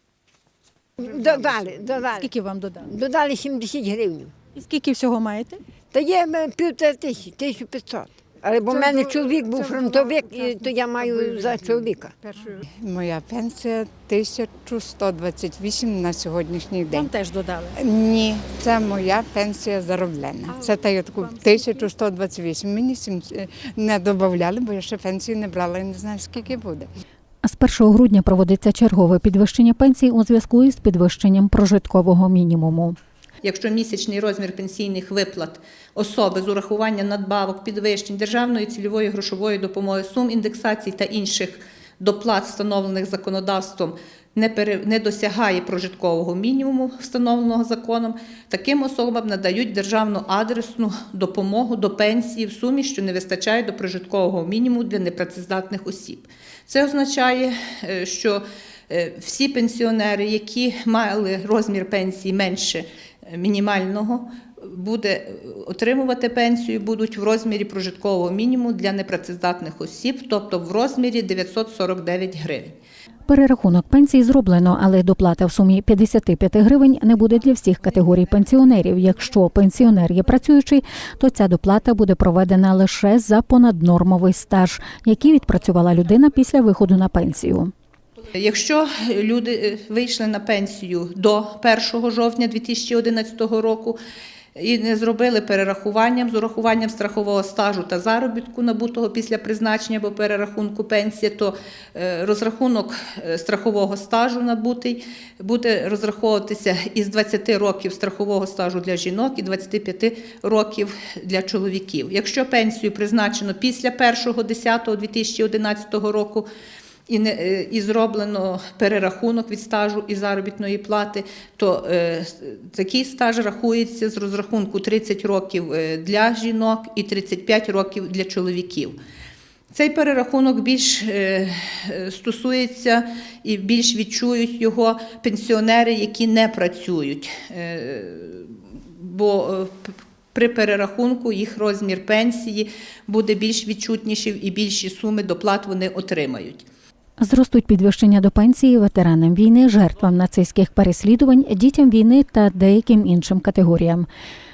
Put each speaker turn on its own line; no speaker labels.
Додали, додали.
Скільки вам додали?
Додали 70 гривень.
І скільки всього маєте?
Та є е, півтора тисячі, 1500. Але бо в мене чоловік був фронтовик, і то я маю за чоловіка.
Моя пенсія 1128 на сьогоднішній
Вам
день.
теж додали.
Ні, це моя пенсія зароблена. Це та я таку 1128. Мені сім- не додавали, бо я ще пенсії не брала і не знаю, скільки буде.
З 1 грудня проводиться чергове підвищення пенсій у зв'язку із підвищенням прожиткового мінімуму.
Якщо місячний розмір пенсійних виплат особи з урахуванням надбавок, підвищень, державної цільової грошової допомоги, сум індексацій та інших доплат, встановлених законодавством, не, досягає прожиткового мінімуму, встановленого законом, таким особам надають державну адресну допомогу до пенсії в сумі, що не вистачає до прожиткового мінімуму для непрацездатних осіб. Це означає, е, що е, всі пенсіонери, які мали розмір пенсії менше мінімального, буде отримувати пенсію будуть в розмірі прожиткового мінімуму для непрацездатних осіб, тобто в розмірі 949 гривень.
Перерахунок пенсій зроблено, але доплата в сумі 55 гривень не буде для всіх категорій пенсіонерів. Якщо пенсіонер є працюючий, то ця доплата буде проведена лише за понаднормовий стаж, який відпрацювала людина після виходу на пенсію.
Якщо люди е, вийшли на пенсію до 1 жовтня 2011 року і не зробили перерахуванням з урахуванням страхового стажу та заробітку набутого після призначення або перерахунку пенсії, то е, розрахунок е, страхового стажу набутий буде розраховуватися із 20 років страхового стажу для жінок і 25 років для чоловіків. Якщо пенсію призначено після 1.10.2011 року, і не е, і зроблено перерахунок від стажу і заробітної плати, то е, такий стаж рахується з розрахунку 30 років е, для жінок і 35 років для чоловіків. Цей перерахунок більш е, стосується і більш відчують його пенсіонери, які не працюють. Бо при перерахунку їх розмір пенсії буде більш відчутніший і більші суми доплат вони отримають.
Зростуть підвищення до пенсії ветеранам війни, жертвам нацистських переслідувань, дітям війни та деяким іншим категоріям.